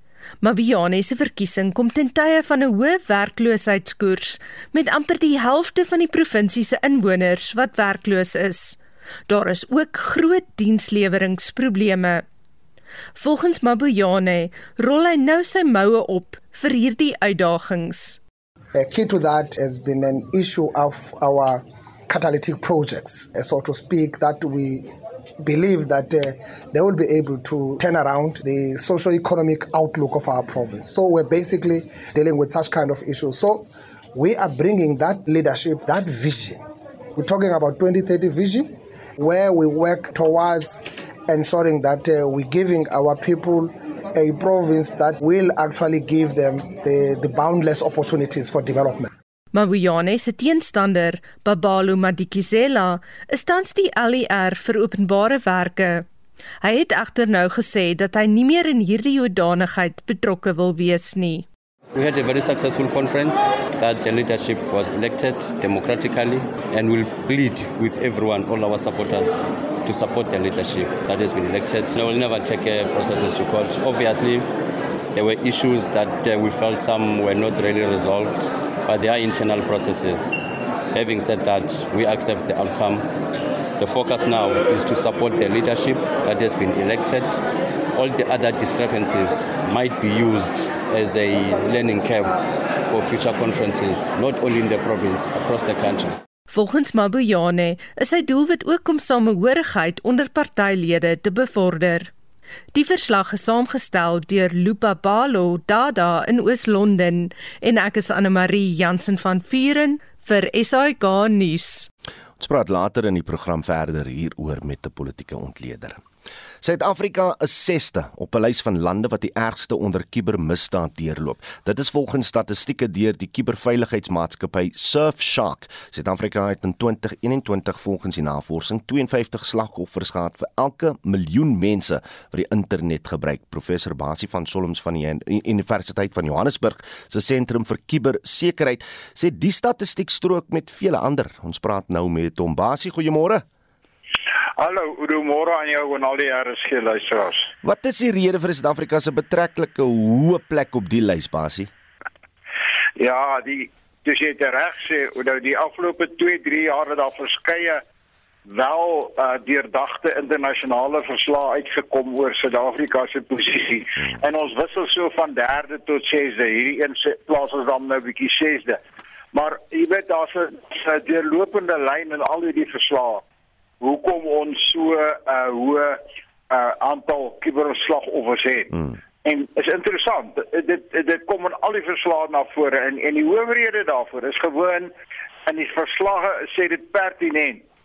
Mabiane se verkiesing kom ten tye van 'n hoë werkloosheidskoers met amper die helfte van die provinsie se inwoners wat werkloos is. Daar is ook groot diensleweringprobleme. Volgens Mabuyane rol hy nou sy moue op vir hierdie uitdagings. A key to that has been an issue of our catalytic projects, so to speak, that we believe that uh, they will be able to turn around the socio-economic outlook of our province. So we're basically dealing with such kind of issues. So we are bringing that leadership, that vision. We're talking about 2030 vision, where we work towards ensuring that uh, we're giving our people a province that will actually give them the, the boundless opportunities for development. Mabuyane se teenstander, Babalo Madikizela, is tans die LER vir openbare werke. Hy het egter nou gesê dat hy nie meer in hierdie hoedanigheid betrokke wil wees nie. We had a very successful conference that the leadership was elected democratically and will plead with everyone, all our supporters, to support the leadership that has been elected. So we'll never take uh, processes to court. Obviously, there were issues that uh, we felt some were not really resolved but there are internal processes. Having said that, we accept the outcome. The focus now is to support the leadership that has been elected. All the other discrepancies might be used as a learning curve for future conferences, not only in the province, across the country. Volgens Mabuyane is sy doelwit ook om samehorigheid onder partylede te bevorder. Die verslag is saamgestel deur Lupa Balo Dada in Oos-London en ek is Anne Marie Jansen van Vuren vir SAK nuus. Ons praat later in die program verder hieroor met 'n politieke ontleder. Suid-Afrika is 6ste op 'n lys van lande wat die ergste onder kubermisdaad deurloop. Dit is volgens statistieke deur die kuberveiligheidsmaatskappy Surfshark. Suid-Afrika het in 2021 volgens die navorsing 52 slagoffers gehad vir elke miljoen mense wat die internet gebruik. Professor Basie van Solms van die Universiteit van Johannesburg se sentrum vir kubersekerheid sê die statistiek strook met vele ander. Ons praat nou met hom. Basie, goeiemôre. Hallo, goeiemôre aan jou en al die RSG luisteraars. Wat is die rede vir Suid-Afrika se betreklike hoë plek op die lys, Basie? Ja, die dis jy reg sê, nou die afgelope 2, 3 jaar het daar verskeie wel uh, deurdagte internasionale verslae uitgekom oor Suid-Afrika se posisie. Hmm. En ons wissel so van derde tot sesde. Hierdie een plaas ons dan nou bietjie sesde. Maar jy weet daar's 'n deurlopende lyn in al hierdie verslae. Hoekom ons so 'n uh, hoë uh, aantal kuberslagoffers het. Hmm. En is interessant. Dit dit, kom in al die verslae na vore en en die hoofrede daarvoor is gewoon in die verslae sê dit pertinent